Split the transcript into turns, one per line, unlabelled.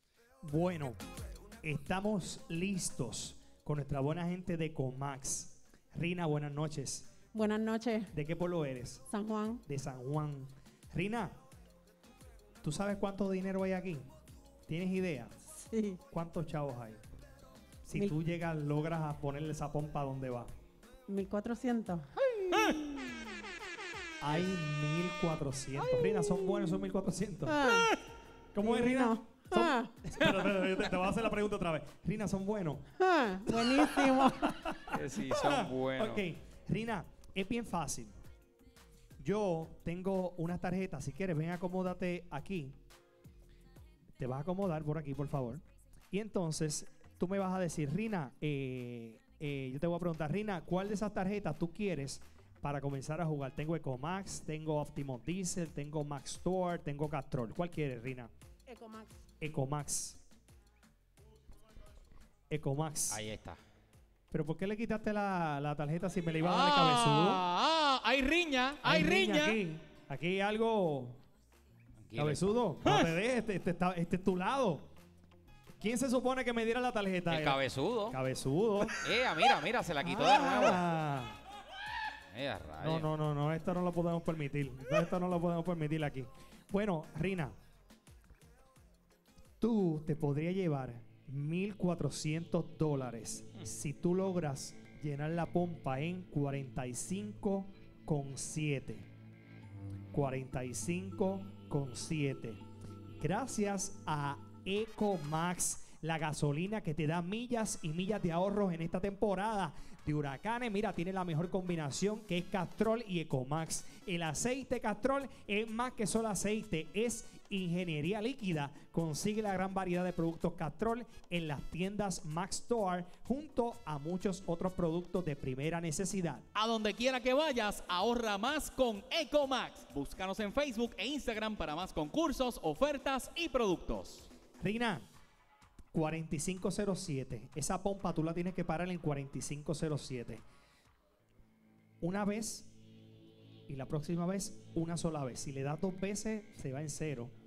Bueno, estamos listos con nuestra buena gente de Comax. Rina, buenas noches.
Buenas noches,
¿De qué pueblo eres?
San Juan.
De San Juan. Rina, ¿tú sabes cuánto dinero hay aquí? ¿Tienes idea?
Sí.
¿Cuántos chavos hay? Si
Mil-
tú llegas, logras a ponerle esa pompa donde va.
1400.
Hay 1400. Rina, ¿son buenos esos 1400?
Ah,
¿Cómo es, Rina? Son-
Ah,
Espera, espera, te, te voy a hacer la pregunta otra vez. Rina, ¿son buenos?
ah, buenísimo.
Que sí, son buenos.
Ok, Rina, es bien fácil. Yo tengo unas tarjetas. Si quieres, ven, acomódate aquí. Te vas a acomodar por aquí, por favor. Y entonces tú me vas a decir, Rina, eh, eh, yo te voy a preguntar, Rina, ¿cuál de esas tarjetas tú quieres para comenzar a jugar? Tengo Ecomax, tengo Optimum Diesel, tengo Max Store, tengo Castrol. ¿Cuál quieres, Rina?
Ecomax.
Ecomax. Ecomax.
Ahí está.
¿Pero por qué le quitaste la, la tarjeta si me la iba a dar el cabezudo?
Ah, ah, hay riña, hay, riña.
Aquí, aquí hay algo
Tranquilo.
cabezudo. No te dejes, este, este está- este es tu lado. ¿Quién se supone que me diera la tarjeta?
El
Era-
cabezudo.
Cabezudo.
Eh, mira, mira, se la quitó de nuevo.
Ah.
Eh, a
No,
rayos.
no, no, no, esto no lo podemos permitir. Esto no lo podemos permitir aquí. Bueno, Rina, tú te podrías llevar 1.400 dólares si tú logras llenar la pompa en 45,7. 45,7. Gracias a Ecomax, la gasolina que te da millas y millas de ahorros en esta temporada de huracanes. Mira, tiene la mejor combinación que es Castrol y Ecomax. El aceite Castrol es más que solo aceite, es ingeniería líquida. Consigue la gran variedad de productos Castrol en las tiendas Max Store junto a muchos otros productos de primera necesidad.
A donde quiera que vayas, ahorra más con Ecomax. Búscanos en Facebook e Instagram para más concursos, ofertas y productos.
Rina, 4507. Esa pompa tú la tienes que parar en 4507. Una vez y la próxima vez una sola vez. Si le das dos veces, se va en cero.